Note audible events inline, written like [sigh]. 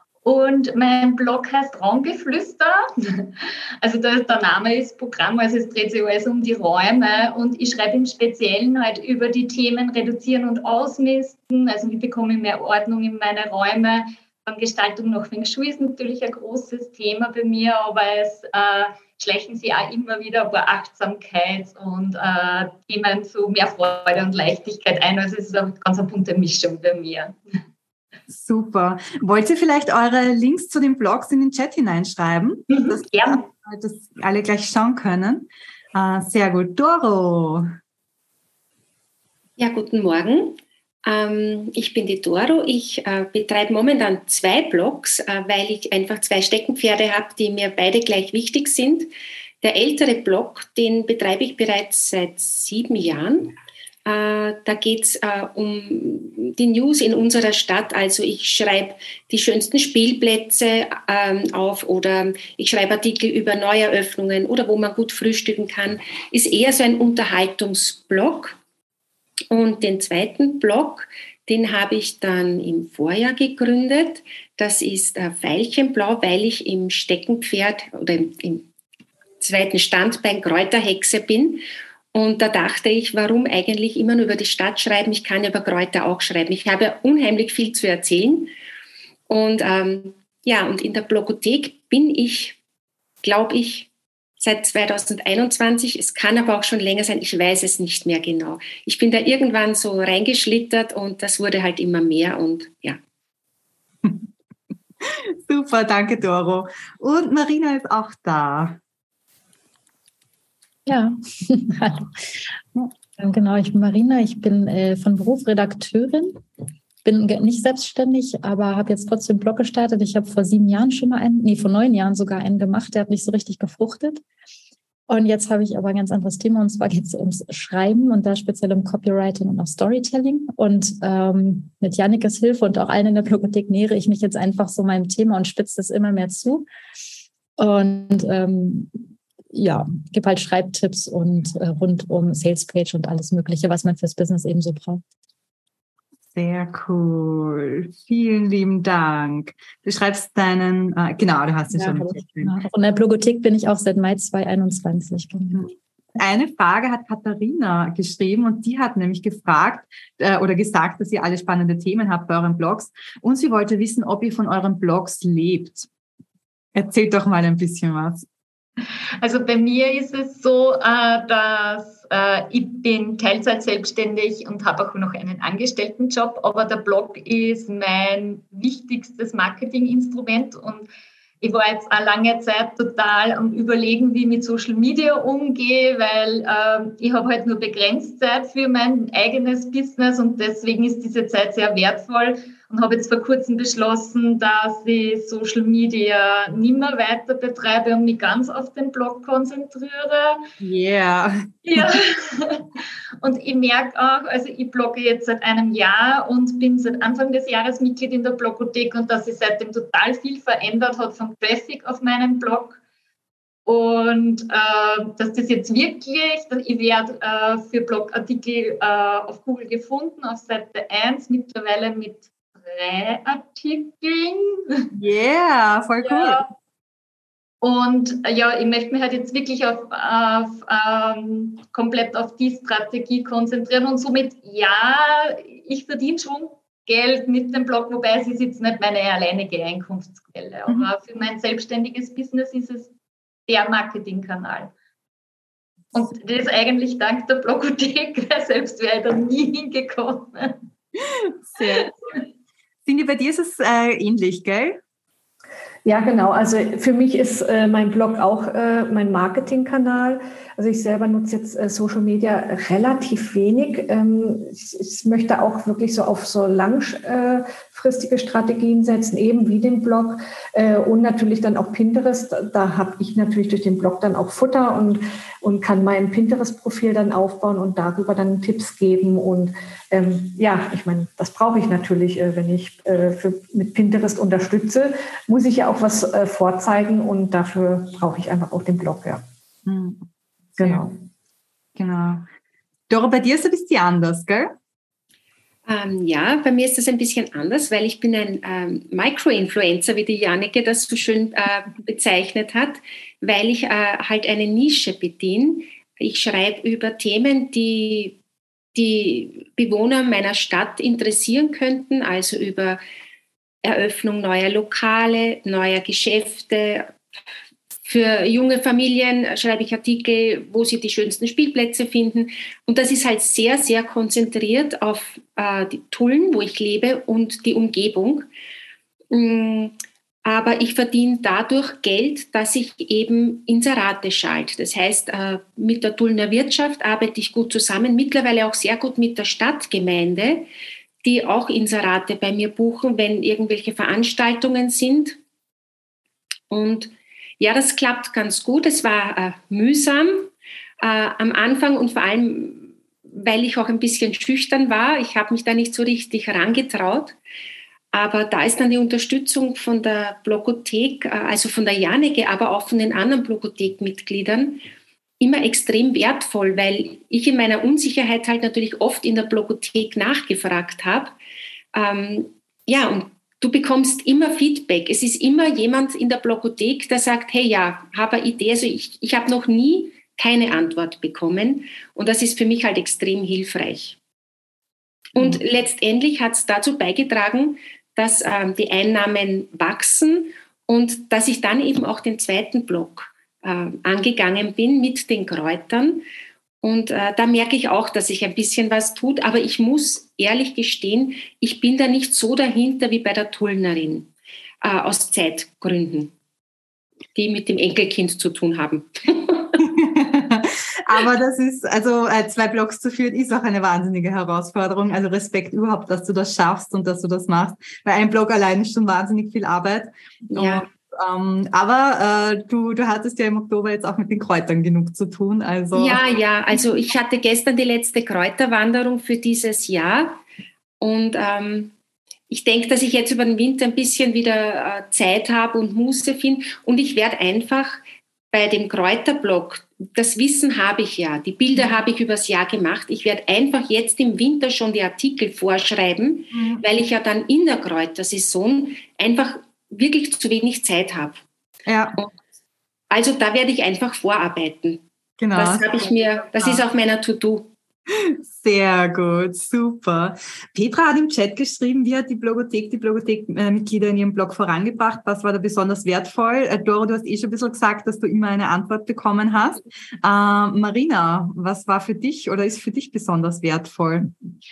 Und mein Blog heißt Raumgeflüster. Also der, der Name ist Programm, also es dreht sich alles um die Räume. Und ich schreibe im Speziellen halt über die Themen Reduzieren und Ausmisten. Also wie bekomme ich mehr Ordnung in meine Räume. Dann Gestaltung nach Feng Shui ist natürlich ein großes Thema bei mir, aber es äh, schleichen sich auch immer wieder ein paar Achtsamkeits- und äh, Themen zu mehr Freude und Leichtigkeit ein. Also es ist eine ganz eine bunte Mischung bei mir. Super. Wollt ihr vielleicht eure Links zu den Blogs in den Chat hineinschreiben? Mhm, dass, ja. dass alle gleich schauen können. Uh, sehr gut. Doro. Ja, guten Morgen. Ähm, ich bin die Doro. Ich äh, betreibe momentan zwei Blogs, äh, weil ich einfach zwei Steckenpferde habe, die mir beide gleich wichtig sind. Der ältere Blog, den betreibe ich bereits seit sieben Jahren. Äh, da geht es äh, um die News in unserer Stadt. Also ich schreibe die schönsten Spielplätze ähm, auf oder ich schreibe Artikel über Neueröffnungen oder wo man gut frühstücken kann. Ist eher so ein Unterhaltungsblog. Und den zweiten Blog, den habe ich dann im Vorjahr gegründet. Das ist äh, Veilchenblau, weil ich im Steckenpferd oder im, im zweiten Standbein Kräuterhexe bin und da dachte ich, warum eigentlich immer nur über die Stadt schreiben? Ich kann über Kräuter auch schreiben. Ich habe unheimlich viel zu erzählen. Und ähm, ja, und in der Blogothek bin ich, glaube ich, seit 2021. Es kann aber auch schon länger sein. Ich weiß es nicht mehr genau. Ich bin da irgendwann so reingeschlittert und das wurde halt immer mehr und ja. [laughs] Super, danke Doro. Und Marina ist auch da. Ja, [laughs] hallo. Genau, ich bin Marina, ich bin äh, von Beruf Redakteurin, bin nicht selbstständig, aber habe jetzt trotzdem einen Blog gestartet. Ich habe vor sieben Jahren schon mal einen, nee, vor neun Jahren sogar einen gemacht, der hat nicht so richtig gefruchtet. Und jetzt habe ich aber ein ganz anderes Thema und zwar geht es ums Schreiben und da speziell um Copywriting und auch Storytelling. Und ähm, mit Jannikes Hilfe und auch allen in der Blogothek nähere ich mich jetzt einfach so meinem Thema und spitze das immer mehr zu. Und ähm, ja, gebe halt Schreibtipps und äh, rund um Salespage und alles Mögliche, was man fürs Business eben so braucht. Sehr cool. Vielen lieben Dank. Du schreibst deinen, äh, genau, du hast ihn ja, schon. Genau. In der Blogothek bin ich auch seit Mai 2021. Genau. Eine Frage hat Katharina geschrieben und die hat nämlich gefragt äh, oder gesagt, dass ihr alle spannende Themen habt bei euren Blogs und sie wollte wissen, ob ihr von euren Blogs lebt. Erzählt doch mal ein bisschen was. Also bei mir ist es so, äh, dass äh, ich bin Teilzeit selbstständig und habe auch noch einen Angestelltenjob, aber der Blog ist mein wichtigstes Marketinginstrument und ich war jetzt eine lange Zeit total am Überlegen, wie ich mit Social Media umgehe, weil äh, ich habe halt nur begrenzt Zeit für mein eigenes Business und deswegen ist diese Zeit sehr wertvoll und habe jetzt vor kurzem beschlossen, dass ich Social Media nicht mehr weiter betreibe und mich ganz auf den Blog konzentriere. Yeah. Ja. [laughs] Und ich merke auch, also ich blogge jetzt seit einem Jahr und bin seit Anfang des Jahres Mitglied in der Blogothek und dass sich seitdem total viel verändert hat vom Traffic auf meinem Blog. Und äh, dass das jetzt wirklich, ich werde äh, für Blogartikel äh, auf Google gefunden, auf Seite 1, mittlerweile mit Artikeln. Yeah, voll cool. Ja. Und ja, ich möchte mich halt jetzt wirklich auf, auf ähm, komplett auf die Strategie konzentrieren und somit, ja, ich verdiene schon Geld mit dem Blog, wobei es ist jetzt nicht meine alleinige Einkunftsquelle. Mhm. Aber für mein selbstständiges Business ist es der Marketingkanal. Und das ist eigentlich dank der Blogothek, [laughs] selbst wäre ich da nie hingekommen. Sehr cool. Cindy, bei dir ist es äh, ähnlich, gell? Ja, genau. Also für mich ist äh, mein Blog auch äh, mein Marketingkanal. Also ich selber nutze jetzt äh, Social Media relativ wenig. Ähm, ich, ich, möchte auch wirklich so auf so langfristige Strategien setzen, eben wie den Blog äh, und natürlich dann auch Pinterest. Da habe ich natürlich durch den Blog dann auch Futter und, und kann mein Pinterest-Profil dann aufbauen und darüber dann Tipps geben. Und ähm, ja, ich meine, das brauche ich natürlich, äh, wenn ich äh, für, mit Pinterest unterstütze, muss ich ja auch was äh, vorzeigen und dafür brauche ich einfach auch den Blog, ja. Mhm. Genau. Genau. Dora, bei dir ist es ein bisschen anders, gell? Ähm, ja, bei mir ist das ein bisschen anders, weil ich bin ein ähm, Micro-Influencer, wie die Janneke das so schön äh, bezeichnet hat, weil ich äh, halt eine Nische bediene. Ich schreibe über Themen, die die Bewohner meiner Stadt interessieren könnten, also über Eröffnung neuer Lokale, neuer Geschäfte, für junge Familien schreibe ich Artikel, wo sie die schönsten Spielplätze finden. Und das ist halt sehr, sehr konzentriert auf äh, die Tullen, wo ich lebe und die Umgebung. Mm, aber ich verdiene dadurch Geld, dass ich eben Inserate schalte. Das heißt, äh, mit der Tullner Wirtschaft arbeite ich gut zusammen, mittlerweile auch sehr gut mit der Stadtgemeinde, die auch Inserate bei mir buchen, wenn irgendwelche Veranstaltungen sind. Und ja, das klappt ganz gut. Es war äh, mühsam äh, am Anfang und vor allem, weil ich auch ein bisschen schüchtern war. Ich habe mich da nicht so richtig herangetraut. Aber da ist dann die Unterstützung von der Blogothek, äh, also von der Janeke, aber auch von den anderen Blogothek-Mitgliedern immer extrem wertvoll, weil ich in meiner Unsicherheit halt natürlich oft in der Blogothek nachgefragt habe. Ähm, ja, und du bekommst immer Feedback. Es ist immer jemand in der Blogothek, der sagt, hey ja, habe eine Idee. Also ich, ich habe noch nie keine Antwort bekommen und das ist für mich halt extrem hilfreich. Und mhm. letztendlich hat es dazu beigetragen, dass ähm, die Einnahmen wachsen und dass ich dann eben auch den zweiten Block äh, angegangen bin mit den Kräutern und äh, da merke ich auch, dass sich ein bisschen was tut. Aber ich muss ehrlich gestehen, ich bin da nicht so dahinter wie bei der Tullnerin äh, aus Zeitgründen, die mit dem Enkelkind zu tun haben. [laughs] Aber das ist, also äh, zwei Blogs zu führen, ist auch eine wahnsinnige Herausforderung. Also Respekt überhaupt, dass du das schaffst und dass du das machst. Weil ein Blog allein ist schon wahnsinnig viel Arbeit. Ja. Ähm, aber äh, du, du hattest ja im Oktober jetzt auch mit den Kräutern genug zu tun. Also. Ja, ja, also ich hatte gestern die letzte Kräuterwanderung für dieses Jahr und ähm, ich denke, dass ich jetzt über den Winter ein bisschen wieder äh, Zeit habe und Muße finde und ich werde einfach bei dem Kräuterblock, das Wissen habe ich ja, die Bilder habe ich übers Jahr gemacht. Ich werde einfach jetzt im Winter schon die Artikel vorschreiben, mhm. weil ich ja dann in der Kräutersaison einfach wirklich zu wenig Zeit habe. Ja. also da werde ich einfach vorarbeiten. Genau. Das habe ich mir, das ist auf meiner To-Do. Sehr gut, super. Petra hat im Chat geschrieben, wie hat die Blogothek die Blogothek-Mitglieder in ihrem Blog vorangebracht? Was war da besonders wertvoll? Äh, Doro, du hast eh schon ein bisschen gesagt, dass du immer eine Antwort bekommen hast. Äh, Marina, was war für dich oder ist für dich besonders wertvoll?